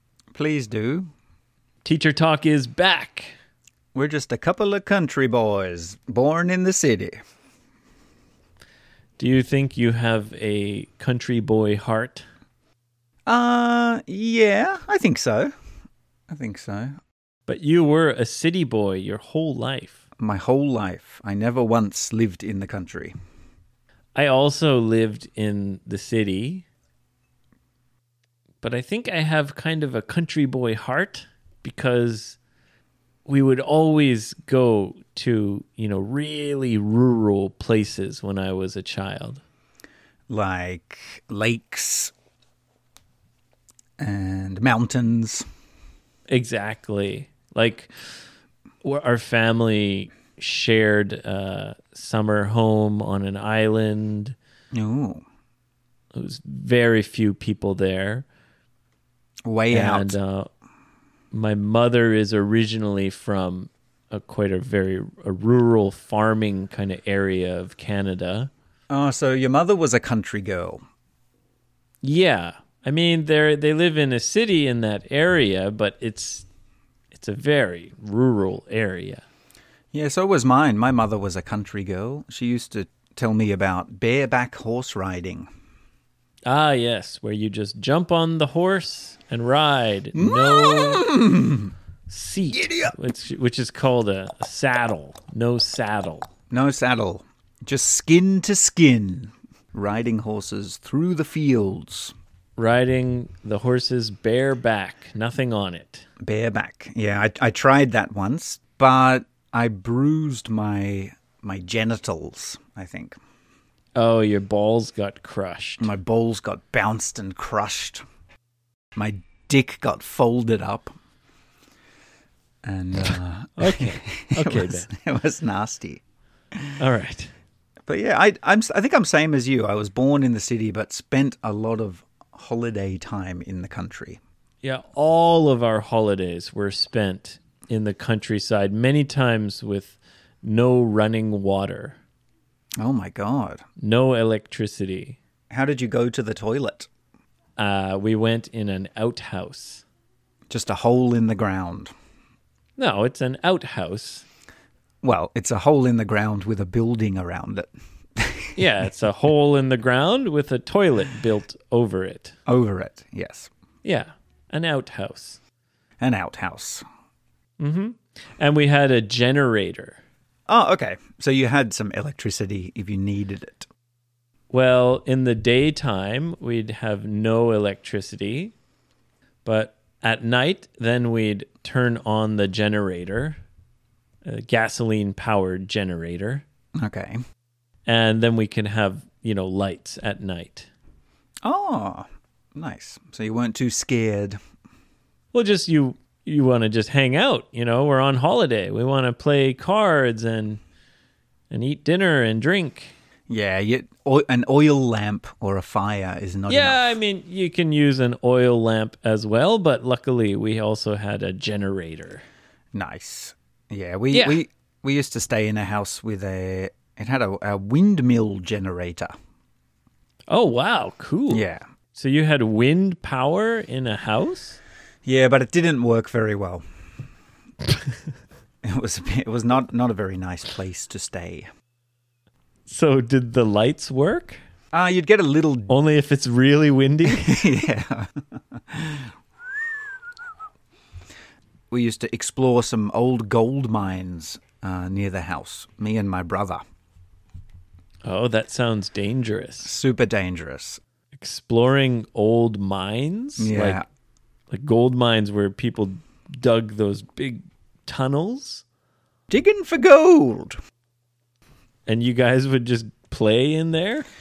Please do. Teacher Talk is back. We're just a couple of country boys born in the city. Do you think you have a country boy heart? Uh, yeah, I think so. I think so. But you were a city boy your whole life. My whole life, I never once lived in the country. I also lived in the city. But I think I have kind of a country boy heart because we would always go to, you know, really rural places when I was a child. Like lakes and mountains. Exactly. Like wh- our family shared a summer home on an island. Ooh, There was very few people there. way And out. uh, my mother is originally from a quite a very a rural farming kind of area of Canada. Oh, so your mother was a country girl. Yeah. I mean, they they live in a city in that area, but it's it's a very rural area. Yeah, so was mine. My mother was a country girl. She used to tell me about bareback horse riding. Ah, yes, where you just jump on the horse and ride. No seat, which, which is called a, a saddle. No saddle. No saddle, just skin to skin, riding horses through the fields. Riding the horse's bare back, nothing on it. Bareback. Yeah, I, I tried that once, but I bruised my my genitals, I think. Oh, your balls got crushed. My balls got bounced and crushed. My dick got folded up. And uh, Okay, it, okay was, then. it was nasty. All right. But yeah, I, I'm. I think I'm same as you. I was born in the city, but spent a lot of holiday time in the country. Yeah, all of our holidays were spent in the countryside, many times with no running water, Oh my god! no electricity. How did you go to the toilet? Uh, we went in an outhouse. Just a hole in the ground. No, it's an outhouse. Well, it's a hole in the ground with a building around it, Yeah, it's a hole in the ground with a toilet built over it. over it. Yes, Yeah, an outhouse. Mm-hmm. an outhouse. And we had a generator. Oh, okay. So you had some electricity if you needed it. Well, in the daytime, we'd have no electricity. But at night, then we'd turn on the generator, a gasoline powered generator. Okay. And then we can have, you know, lights at night. Oh, nice. So you weren't too scared. well just you you want to just hang out you know we're on holiday we want to play cards and and eat dinner and drink Yeah, you, o- an oil lamp or a fire is not enough. yeah i mean you can use an oil lamp as well but luckily we also had a generator Nice. Yeah, we Yeah. we we used to stay in a house with a it had a, a windmill generator. oh wow cool Yeah. so you had wind power in a house Yeah, but it didn't work very well. it was a bit- it was not not a very nice place to stay. so did the lights work Ah, you'd get a little only if it's really windy yeah. we used to explore some old gold mines uh, near the house. Me and my brother. oh that sounds dangerous Super dangerous. exploring old mines Yeah. like like gold mines where people dug those big tunnels Digging for gold. and you guys would just play in there